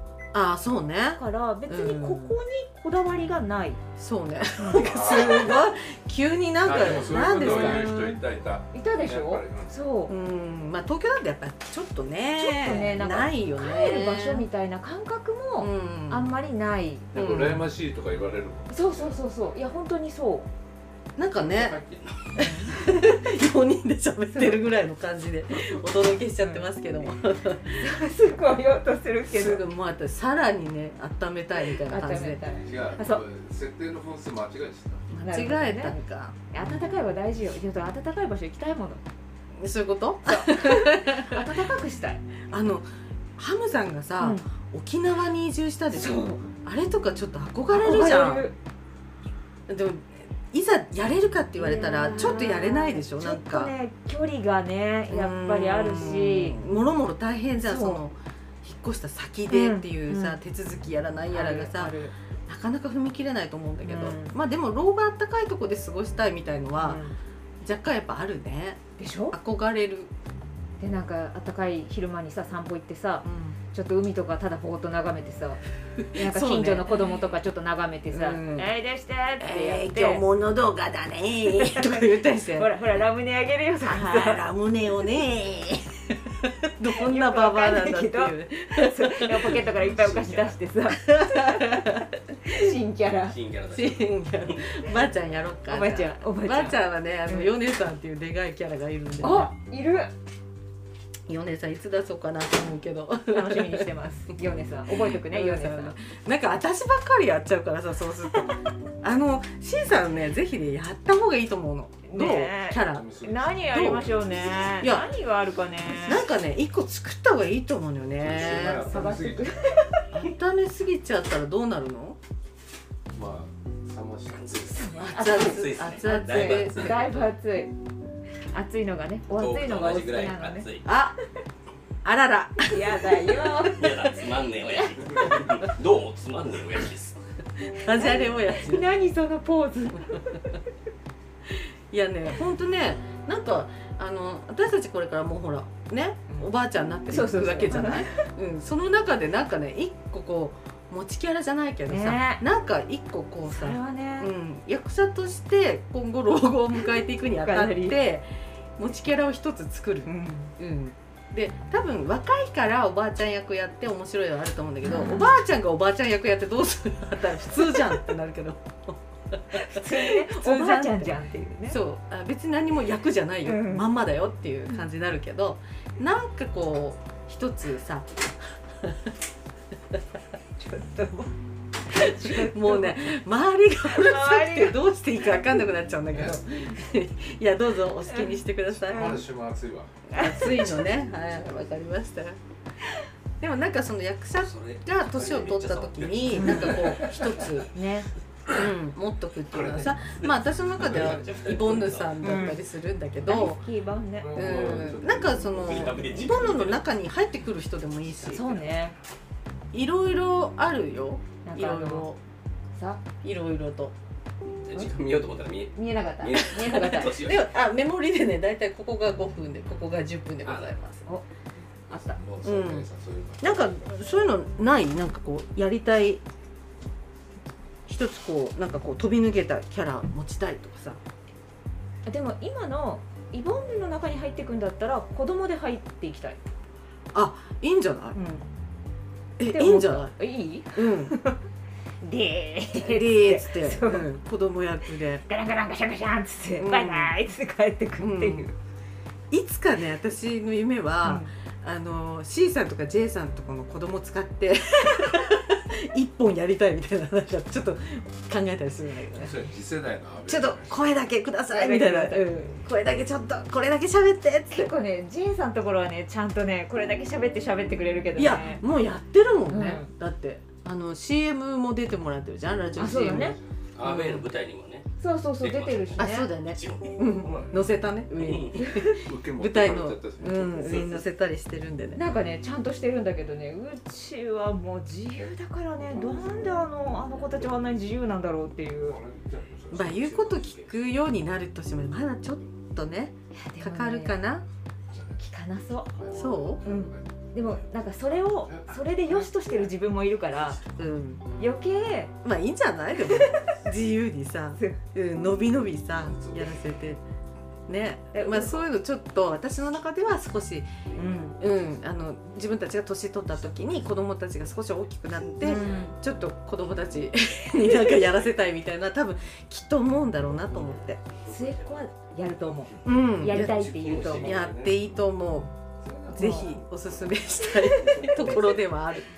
ああそうねだから別にここにこだわりがない、そうねすごい急になんかなんですかいたでしょ、そうう、んまあ東京なんてやっぱちょっとねちょっとねなんかいよね帰る場所みたいな感覚もうんあんまりない、なんか羨ましいとか言われるそうそうそうそういや本当にそなんかね4人で喋ってるぐらいの感じでお届けしちゃってますけども う すごい言おうとするすぐもうあとさらにね温めたいみたいな温感めじでたい違う設定の本数間違えて間違えたんか暖かいは大事よでも暖かい場所行きたいものそういうこと暖かくしたいあのハムさんがさうん沖縄に移住したでしょあれとかちょっと憧れるじゃ憧れんるでもいざやれるかって言われたらちょっとやれないでしょなんちょっかとね距離がねやっぱりあるしうんもろもろ大変じゃんそそうの引っ越した先でっていうさ、うん手続きやらないやらがあさるなかなか踏み切れないと思うんだけど、うんまあでも老後あったかいとこで過ごしたいみたいのあはる、若干やっぱあるねでしょ憧れる、でなんか暖かい昼間にさ散歩行ってさちょっと海とかただぼーっと眺めて さなんか近所の子供とかちょっと眺めてさ「うんえい出して!」ってやえっー、て、今日物動画だね ーとか言ったりしてほらほらラムネあげるよとかあーさラムネをねー どん なババアなんだっていうそうポケットからいっぱいお菓子出してさ 新キャラ新キャラだシーンがおばあちゃんやろっかおばあちゃんおおばばああちちゃんゃんはねあうのんヨネさんっていうでかいキャラがいるんで、ね、あいるヨネさんいつ出そうかなと思うけど楽しみにしてますヨネさん覚えておくねヨネさん なんか私ばっかりやっちゃうからさそうするとあのシンさんねぜひねやった方がいいと思うのどう、ねえキャラ何やりましょうねいや何があるかねなんかね一個作った方がいいと思うのよね探すぎて温めすぎちゃったらどうなるのまあ冷まして熱いっすね熱々熱いっすね熱々だいぶ熱いだいぶ暑い暑いのがねお豆暑い腐のとがお好同じきぐらいなのね熱いああららやだよいやだつまんねえ親 父どうつまんねえ親父ですダジャレおやつ何そのポーズいやねほんとねなんかあの私たちこれからもうほらねうんおばあちゃんになってそうそうそうだけじゃないうん、その中でなんかね一個こう持ちキャラじゃないけどさ、ねなんか一個こうそさ、れはねうん、役者として今後老後を迎えていくにあた って持ちキャラを一つ作る、うん、で多分若いからおばあちゃん役やって面白いのはあると思うんだけど、うんおばあちゃんがおばあちゃん役やってどうする のあったら普通じゃんってなるけど普通にね通じゃんおばあちゃんじゃんっていうねそうあ別に何も役じゃないよ、うんまんまだよっていう感じになるけどなんかこう一つさちょっともうもうね周りがうるさく周りてがどうしていいか分かんなくなっちゃうんだけどいやどうぞお好きにしてください。マルシュも熱いわ暑いのねはいわかりましたでもなんかその役者それが年を取った時になんかこう一つ、ねうん、持っとくっていうのはさまあ私の中ではイボンヌさんだったりするんだけ大好ど、き版ねうんなんかそのイボンヌの中に入ってくる人でもいいしそうねいろいろあるよなんいかあろいのろさいろいろと時間見ようと思ったら 見え見えなかった見見えなかった年寄りでもあメモリでね大体ここが5分でここが10分でございます あったもうそうねそういうのなんかそういうのないなんかこうやりたい一つこうなんかこう飛び抜けたキャラ持ちたいとかさあでも今のイボンヌの中に入ってくんだったら子供で入っていきたい、いいんじゃないってえい思いうんじゃないいい うんででーーっつって、そううん、子供役でガランガランガシャガシャンっつって、うんバイバイっつって帰ってくっていう、いつかね私の夢は、あの C さんとか J さんとかの子供使って 一本やりたいみたいななんかちょっと考えたりするんだけどねそれ次世代の阿 部ちょっと声だけくださいみたいな、声だけくだうん声だけちょっとこれだけ喋ってっつって結構ね J さんのところはねちゃんとねこれだけ喋って喋ってくれるけどねいやもうやってるもんね、うだってあの CM も出てもらってるじゃんラジオあそうだ CM ねアウェイの舞台にもねそうそうそう出てるしねあそうだね一応ねうん乗せたね上にう受け持っ舞て台かの、れちゃったしねうん、上に乗せたりしてるんでねなんかねちゃんとしてるんだけどねうちはもう自由だからねなんであのあの子たちはあんなに自由なんだろうっていうまあ言うこと聞くようになる年までまだちょっとねかかるかなな、聞かなそそううんうでもなんかそれをそれで良しとしてる自分もいるからうん、余計まあいいんじゃないでも自由に さ、うん、のびのびさやらせてねえまあそういうのちょっと私の中では少しうんうん、あの自分たちが年取った時に子供たちが少し大きくなって、うんちょっと子供たち になんかやらせたいみたいな多分きっと思うんだろうなと思って、末っ子はやると思うん、うやりたいって言うと思うややっていいと思うぜひおすすめしたいところではある。